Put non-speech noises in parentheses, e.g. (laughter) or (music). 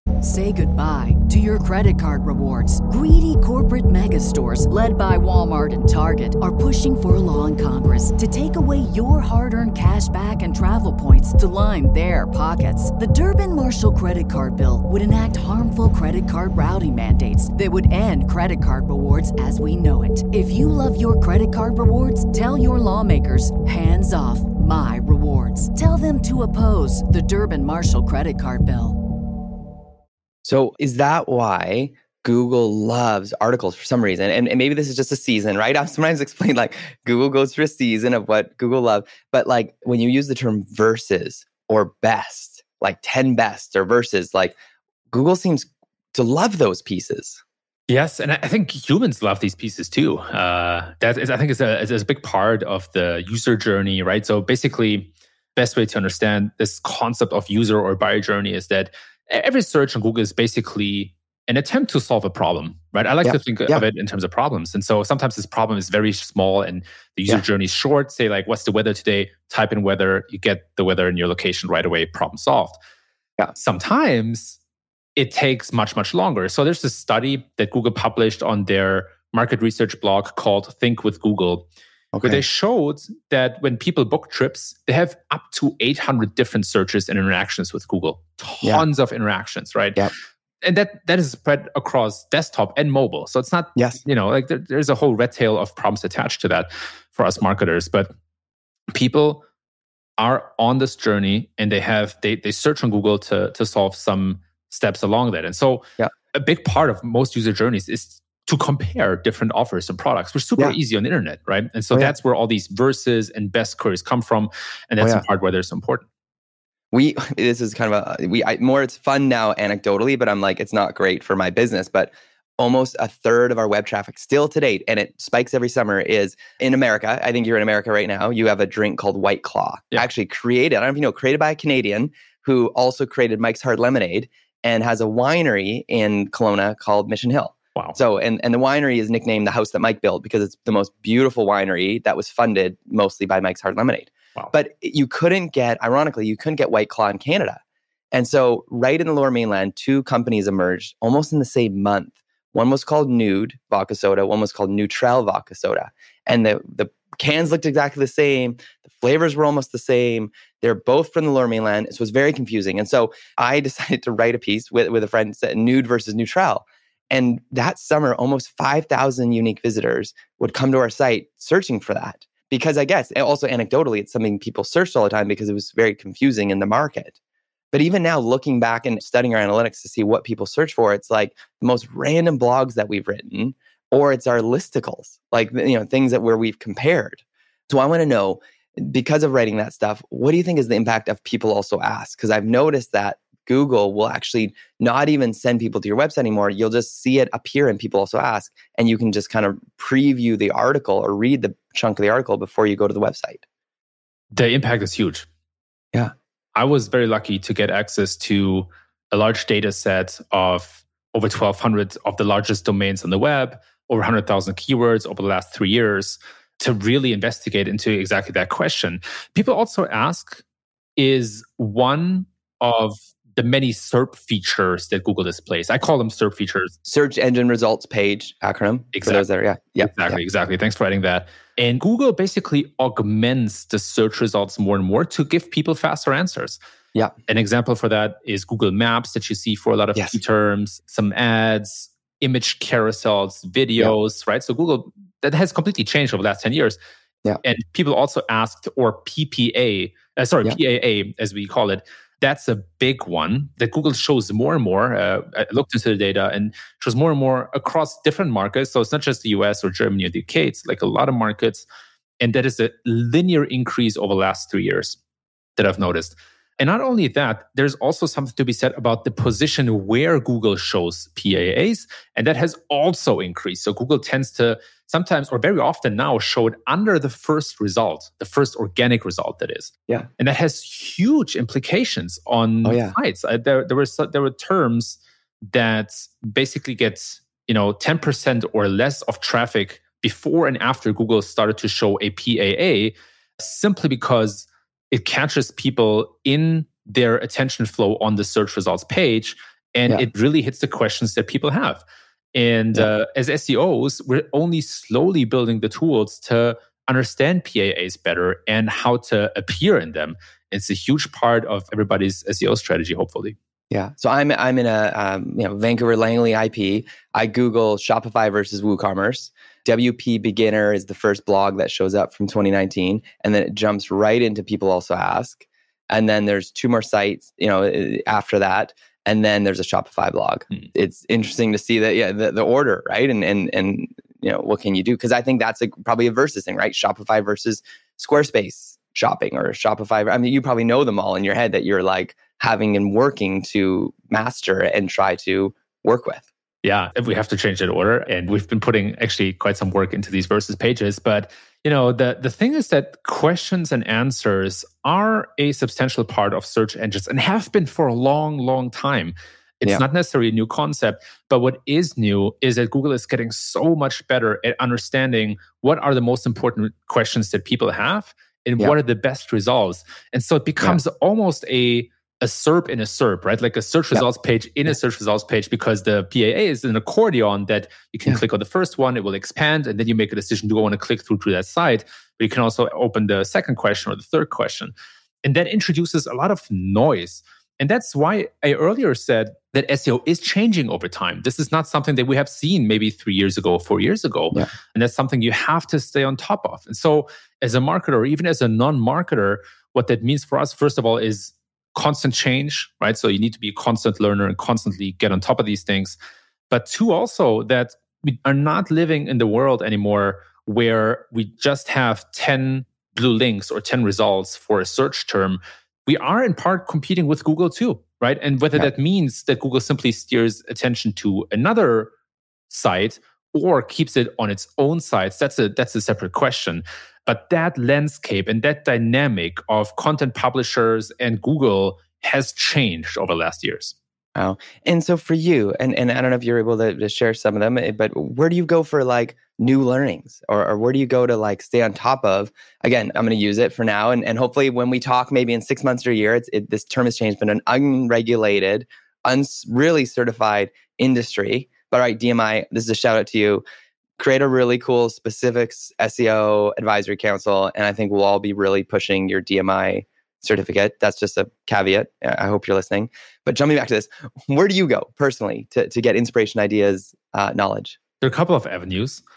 Say goodbye to your credit card rewards. Greedy corporate mega stores, led by Walmart and Target, are pushing for a law in Congress to take away your hard earned cash back and travel points to line their pockets. The Durbin Marshall credit card bill would enact harmful credit card routing mandates that would end credit card rewards as we know it. If you love your credit card rewards, tell your lawmakers hands off my rewards. Tell them to oppose the Durbin Marshall credit card bill. So is that why Google loves articles for some reason? And, and maybe this is just a season, right? (laughs) I've sometimes explained like Google goes through a season of what Google love. But like when you use the term versus or best, like 10 best or versus, like Google seems to love those pieces. Yes, and I think humans love these pieces too. Uh, that is, I think, is a, is a big part of the user journey, right? So basically, best way to understand this concept of user or buyer journey is that every search on Google is basically an attempt to solve a problem, right? I like yeah. to think yeah. of it in terms of problems. And so sometimes this problem is very small and the user yeah. journey is short. Say, like, what's the weather today? Type in weather, you get the weather in your location right away, problem solved. Yeah. Sometimes it takes much, much longer. So there's this study that Google published on their market research blog called Think with Google. Okay. Where they showed that when people book trips, they have up to 800 different searches and interactions with Google. Tons yeah. of interactions, right? Yeah. And that that is spread across desktop and mobile. So it's not, yes. you know, like there, there's a whole red tail of problems attached to that for us marketers. But people are on this journey and they have they they search on Google to to solve some steps along that. And so yeah. a big part of most user journeys is to compare different offers and products. We're super Yeah. easy on the internet, right? And so Oh, yeah. that's where all these verses and best queries come from. And that's Oh, the part where they're so important. we (laughs) this is kind of a we I, more it's fun now anecdotally but i'm like it's not great for my business but almost a third of our web traffic still to date and it spikes every summer is in america i think you're in america right now you have a drink called white claw Yeah. actually created i don't know if you know created by a canadian who also created mike's hard lemonade and has a winery in Kelowna called mission hill Wow. so and and the winery is nicknamed the house that mike built because it's the most beautiful winery that was funded mostly by mike's hard lemonade Wow. but you couldn't get, ironically, you couldn't get White Claw in Canada. And so, right in the lower mainland, two companies emerged almost in the same month. One was called Nude Vodka Soda, one was called Nütrl Vodka Soda. And the, the cans looked exactly the same, the flavors were almost the same. They're both from the lower mainland. So, it was very confusing. And so, I (laughs) decided to write a piece with, with a friend, said Nude versus Nütrl. And that summer, almost 5,000 unique visitors would come to our site searching for that because I guess also anecdotally, it's something people searched all the time because it was very confusing in the market. But even now, looking back and studying our analytics to see what people search for, it's like the most random blogs that we've written, or it's our listicles, like you know things that where we've compared. So I want to know, because of writing that stuff, what do you think is the impact of people also ask? Because I've noticed that Google will actually not even send people to your website anymore. You'll just see it appear and people also ask, and you can just kind of preview the article or read the chunk of the article before you go to the website. the impact is huge. Yeah. I was very lucky to get access to a large data set of over 1,200 of the largest domains on the web, over 100,000 keywords over the last three years to really investigate into exactly that question. People also ask is one of the many SERP features that Google displays. I call them SERP features Search engine results page acronym. Exactly. those that are, yeah. Yeah. exactly, exactly. Thanks for adding that. And Google basically augments the search results more and more to give people faster answers. Yeah. An example for that is Google Maps that you see for a lot of Yes. key terms, some ads, image carousels, videos, right? So Google that has completely changed over the last 10 years. Yeah. And people also asked, or PPA, uh, sorry, Yeah. PAA as we call it. That's a big one that Google shows more and more. Uh, I looked into the data and shows more and more across different markets. So it's not just the US or Germany or the UK, it's like a lot of markets. And that is a linear increase over the last three years that I've noticed. And not only that, there's also something to be said about the position where Google shows PAAs. And that has also increased. So Google tends to sometimes or very often now show it under the first result, the first organic result that is. Yeah. And that has huge implications on Oh, yeah. sites. Uh, there, there, were, there were terms that basically get you know 10% or less of traffic before and after Google started to show a PAA simply because it catches people in their attention flow on the search results page and Yeah. it really hits the questions that people have. And Yeah. uh, as SEOs, we're only slowly building the tools to understand PAAs better and how to appear in them. It's a huge part of everybody's SEO strategy, hopefully. Yeah. So I'm I'm in a um, you know Vancouver Langley IP. I Google Shopify versus WooCommerce. WP Beginner is the first blog that shows up from 2019, and then it jumps right into people also ask, and then there's two more sites you know uh, after that, and then there's a Shopify blog. Hmm. It's interesting to see that yeah the, the order right and and and you know what can you do because I think that's a, probably a versus thing right Shopify versus Squarespace shopping or Shopify. I mean you probably know them all in your head that you're like having and working to master and try to work with. Yeah, if we have to change that order. And we've been putting actually quite some work into these versus pages. But you know, the the thing is that questions and answers are a substantial part of search engines and have been for a long, long time. It's Yeah. not necessarily a new concept, but what is new is that Google is getting so much better at understanding what are the most important questions that people have and Yeah. what are the best results. And so it becomes almost a a SERP in a SERP, right? Like a search Yeah. results page in a search results page because the PAA is an accordion that you can Yeah. click on the first one, it will expand, and then you make a decision do I want to click through to that site. But you can also open the second question or the third question. And that introduces a lot of noise. And that's why I earlier said that SEO is changing over time. This is not something that we have seen maybe three years ago, four years ago. Yeah. And that's something you have to stay on top of. And so, as a marketer, or even as a non marketer, what that means for us, first of all, is constant change, right? So you need to be a constant learner and constantly get on top of these things. But two, also that we are not living in the world anymore where we just have 10 blue links or 10 results for a search term. We are in part competing with Google too, right? And whether yeah. that means that Google simply steers attention to another site or keeps it on its own sites, that's a that's a separate question. But that landscape and that dynamic of content publishers and Google has changed over the last years. Wow. And so for you, and, and I don't know if you're able to, to share some of them, eh, but where do you go for like new learnings or, or where do you go to like stay on top of? Again, I'm going to use it for now. And, and hopefully when we talk maybe in six months or a year, it, this term has changed, but an unregulated, uns, really certified industry. But all right, DMI, this is a shout out to you create a really cool specifics SEO advisory council. And I think we'll all be really pushing your DMI certificate. That's just a caveat. I hope you're listening. But jumping back to this, where do you go personally to, to get inspiration, ideas, uh, knowledge? There are a couple of avenues.